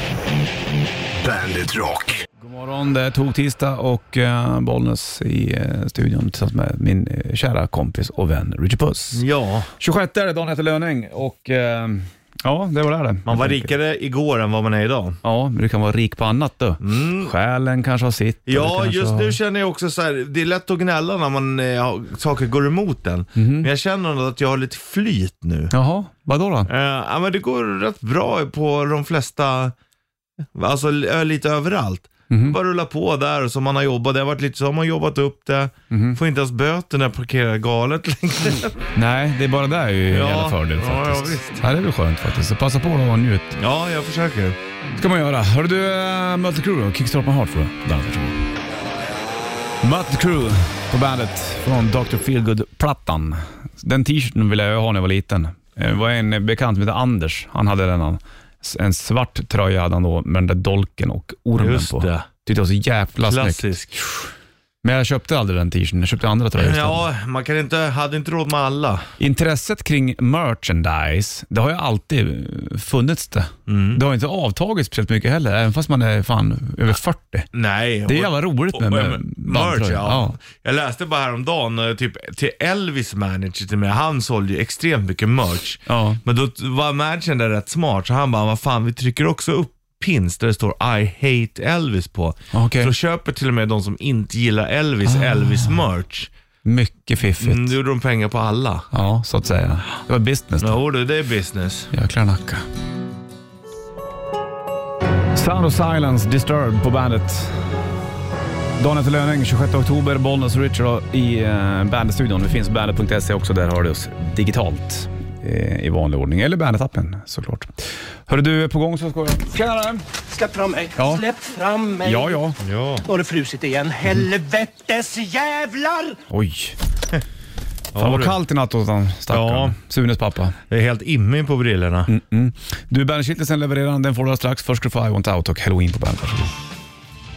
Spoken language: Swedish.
Bandit Rock. God morgon, det är tog-tisdag och eh, Bollnäs i eh, studion tillsammans med min eh, kära kompis och vän Richard Puss. Ja, 26 är det, dagen efter löning och eh, ja, det var det. man var rikare igår än vad man är idag. Ja, men du kan vara rik på annat då. Själen kanske har sitt. eller Mm. Ja, kanske just har- nu känner jag också så här, det är lätt att gnälla när man, eh, har- saker går emot en. Men jag känner ändå att jag har lite flyt nu. Jaha, vadå då? Eh, ja, men det går rätt bra på de flesta, alltså l- lite överallt. Bara rulla på där som man har jobbat. Det har varit lite så, har man jobbat upp det. Får inte ens böter när jag parkerar galet längre. Nej, det är bara där ju en Ja, jävla fördel ja, faktiskt. ja, visst. det är väl skönt faktiskt. Så passa på då och njut. ja, jag försöker. ska man göra. Hörru du, uh, Mötley Crüe då? Kickstart My Heart för Bandet. Mötley Crüe på bandet från Dr. Feelgood-plattan. Den t-shirten ville jag ha när jag var liten. Eh, Det var en bekant som hette Anders. Han hade den. han. S- En svart tröja hade han då med den där dolken och ormen Just på. det. Tyckte det var så jävla snyggt. Klassisk. Men jag köpte aldrig den t-shirten. Jag köpte andra tröjor istället. Ja, man kan inte, hade inte råd med alla. Intresset kring merchandise, det har ju alltid funnits det. Mm. Det har inte avtagit speciellt mycket heller, även fast man är fan över 40. Nej. Det är och- jävla roligt med, Och- med och- merch, bandtröjor. ja. Jag läste bara häromdagen, eh, typ till Elvis manager till mig, han sålde ju extremt mycket merch. Ja. Men då t- var managern där rätt smart, så han bara, vad fan vi trycker också upp pins där det står I hate Elvis på. Ja, okej. Ah. Så då köper till och med de som inte gillar Elvis, Elvis merch. Mycket fiffigt. Mm, då gjorde de pengar på alla. Ja, så att säga. Det var business. då. Jo du, det är business. Jäklar nacka. Sound of Silence, Disturbed på bandet. Dagen efter löning, 26 oktober, Bollnäs och Richard i eh, Bandet-studion. Vi finns på bandet.se också, där har du oss digitalt eh, i vanlig ordning. Eller Bandet-appen såklart. Hörru du, är på gång så ska jag... Tjenare! Släpp fram mig. Ja. Släpp fram mig. Ja, ja. Ja. Nu har det frusit igen. Helvetes jävlar! Oj. Fan vad du. kallt i natt åt han, stackarn. Ja. Sunes pappa. Jag är helt immig på brillorna. Mm. Du, Bandit-kittelsen levererar den. Den får du alldeles strax. Först ska du få I Want Out och Halloween på bandet. Varsågod.